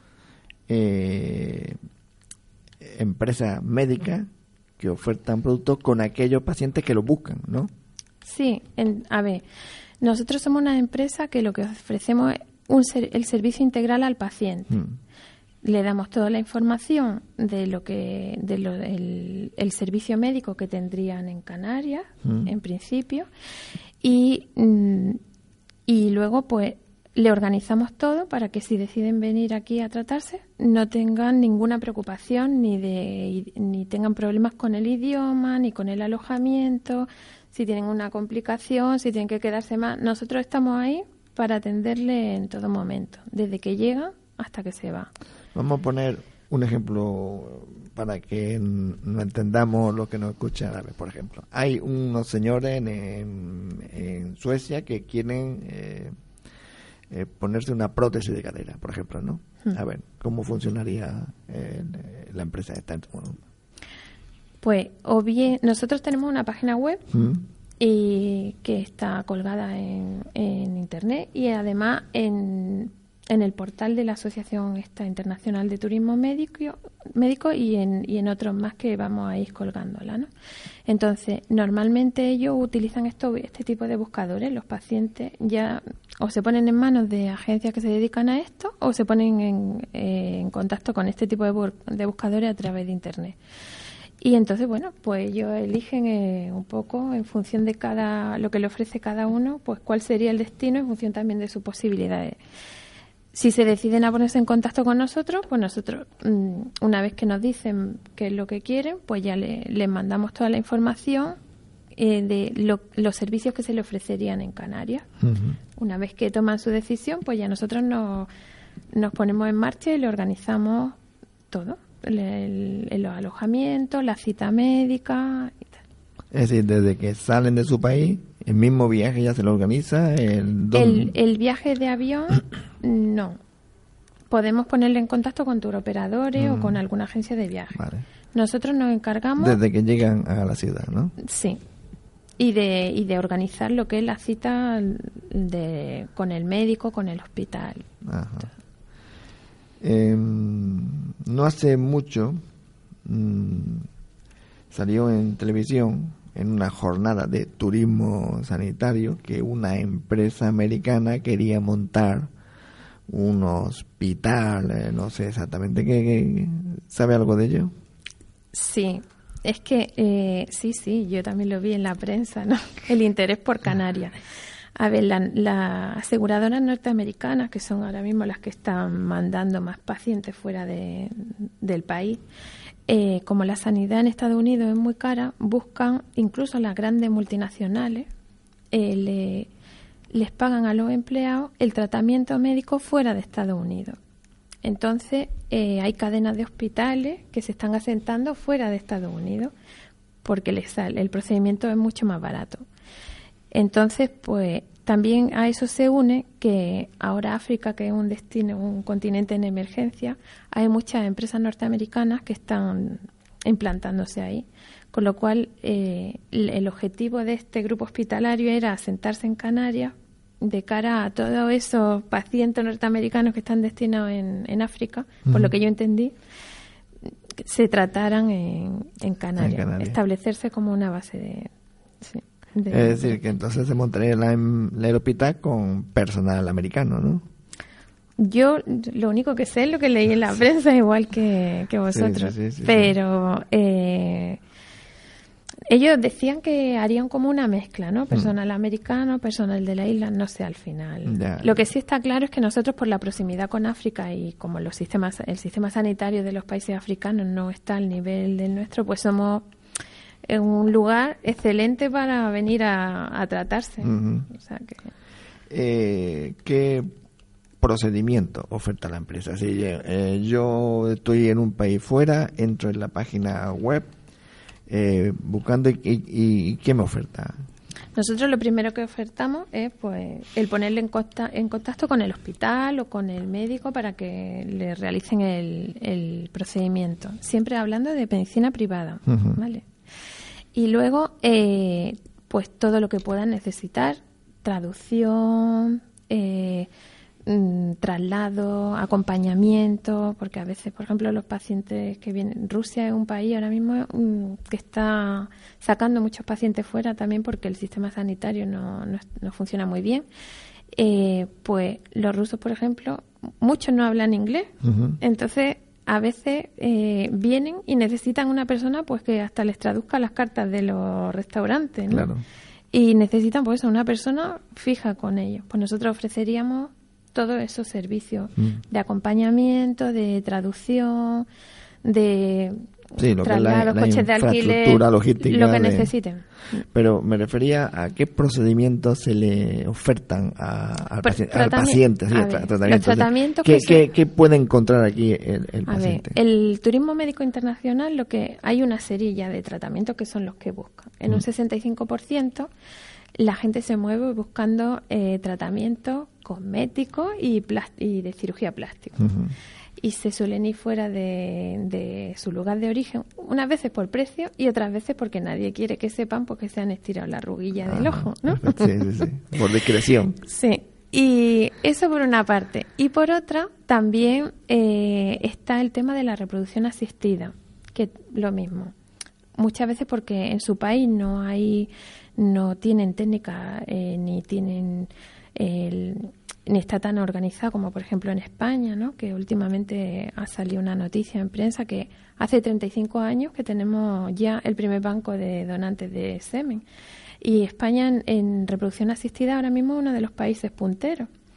eh, empresas médicas que ofertan productos con aquellos pacientes que lo buscan, ¿no? Sí, a ver, nosotros somos una empresa que lo que ofrecemos es un el servicio integral al paciente. Mm. Le damos toda la información de lo que de lo, el, servicio médico que tendrían en Canarias, mm. en principio, y, mm, y luego pues le organizamos todo para que si deciden venir aquí a tratarse no tengan ninguna preocupación ni de ni tengan problemas con el idioma ni con el alojamiento si tienen una complicación, si tienen que quedarse más. Nosotros estamos ahí para atenderle en todo momento, desde que llega hasta que se va. Vamos a poner un ejemplo para que no entendamos lo que nos escuchan. A ver, por ejemplo, hay unos señores en, en, Suecia que quieren eh, eh, ponerse una prótesis de cadera, por ejemplo, ¿no? Hmm. A ver, ¿cómo funcionaría eh, la empresa esta? Pues, o bien, nosotros tenemos una página web, mm. y que está colgada en, en internet y además en en el portal de la Asociación esta Internacional de Turismo Médico, médico y, en, y en otros más que vamos a ir colgándola. ¿no? Entonces, normalmente ellos utilizan esto, este tipo de buscadores. Los pacientes ya o se ponen en manos de agencias que se dedican a esto o se ponen en, eh, en contacto con este tipo de, de, buscadores a través de Internet. Y entonces, bueno, pues ellos eligen eh, un poco en función de cada lo que le ofrece cada uno, pues cuál sería el destino en función también de sus posibilidades. Si se deciden a ponerse en contacto con nosotros, pues nosotros, mm, una vez que nos dicen qué es lo que quieren, pues ya les mandamos toda la información eh, de los servicios que se le ofrecerían en Canarias. Una vez que toman su decisión, pues ya nosotros nos, nos ponemos en marcha y le organizamos todo. El, los alojamientos, la cita médica y tal. Es decir, desde que salen de su país ¿El mismo viaje ya se lo organiza? ¿El, el, viaje de avión, no. Podemos ponerle en contacto con turoperadores o mm. con alguna agencia de viaje. Nosotros nos encargamos... Desde que llegan a la ciudad, ¿no? Sí. Y de, y de organizar lo que es la cita de, con el médico, con el hospital. Em, no hace mucho mm, salió en televisión en una jornada de turismo sanitario que una empresa americana quería montar un hospital, eh, no sé exactamente qué, ¿sabe algo de ello? Sí, es que eh, sí, sí, yo también lo vi en la prensa, ¿no? El interés por Canarias. A ver, las la aseguradoras norteamericanas, que son ahora mismo las que están mandando más pacientes fuera de, del país, eh, como la sanidad en Estados Unidos es muy cara, buscan incluso las grandes multinacionales, eh, les pagan a los empleados el tratamiento médico fuera de Estados Unidos. Entonces, eh, hay cadenas de hospitales que se están asentando fuera de Estados Unidos porque les sale, el procedimiento es mucho más barato. Entonces, pues también a eso se une que ahora África, que es un destino, un continente en emergencia, hay muchas empresas norteamericanas que están implantándose ahí. Con lo cual, eh, el objetivo de este grupo hospitalario era asentarse en Canarias de cara a todos esos pacientes norteamericanos que están destinados en, África, por lo que yo entendí, se trataran en, Canarias, establecerse como una base de... Es decir, que entonces se montaría la, el hospital con personal americano, ¿no? Yo lo único que sé es lo que leí en la prensa, igual que, vosotros. Pero eh, ellos decían que harían como una mezcla, ¿no? Mm. Personal americano, personal de la isla, no sé al final. Lo que sí está claro es que nosotros por la proximidad con África y como los sistemas, el sistema sanitario de los países africanos no está al nivel del nuestro, pues somos un lugar excelente para venir a, tratarse. Eh, ¿Qué procedimiento oferta la empresa? Si eh, yo estoy en un país fuera, entro en la página web eh, buscando y, ¿qué me oferta? Nosotros lo primero que ofertamos es pues el ponerle en, en contacto con el hospital o con el médico para que le realicen el, procedimiento. Siempre hablando de medicina privada, ¿vale? Y luego, eh, pues todo lo que puedan necesitar, traducción, eh, mm, traslado, acompañamiento, porque a veces, por ejemplo, los pacientes que vienen, Rusia es un país ahora mismo mm, que está sacando muchos pacientes fuera también porque el sistema sanitario no, no, funciona muy bien. Eh, pues los rusos, por ejemplo, muchos no hablan inglés, entonces a veces eh, vienen y necesitan una persona pues que hasta les traduzca las cartas de los restaurantes, ¿no? Y necesitan pues una persona fija con ellos. Pues nosotros ofreceríamos todos esos servicios mm. de acompañamiento, de traducción, de Sí, lo que es la, coches de alquiler, logística. Lo que necesiten. Pero me refería a qué procedimientos se le ofertan a, pues al, paciente. tratamiento. ¿Qué, puede encontrar aquí el, paciente? el turismo médico internacional, lo que hay una serilla de tratamientos que son los que buscan. En un 65% mm. la gente se mueve buscando eh, tratamientos cosméticos y, y de cirugía plástica. y se suelen ir fuera de, de, su lugar de origen, unas veces por precio y otras veces porque nadie quiere que sepan porque se han estirado la ruguilla del ojo, ¿no? Sí, sí, sí. Por discreción. sí. Y eso por una parte. Y por otra, también eh, está el tema de la reproducción asistida, que lo mismo. Muchas veces porque en su país no hay, no tienen técnica eh, ni tienen el, ni está tan organizado como por ejemplo en España, ¿no? que últimamente ha salido una noticia en prensa que hace 35 años que tenemos ya el primer banco de donantes de semen. Y España en, reproducción asistida ahora mismo es uno de los países punteros.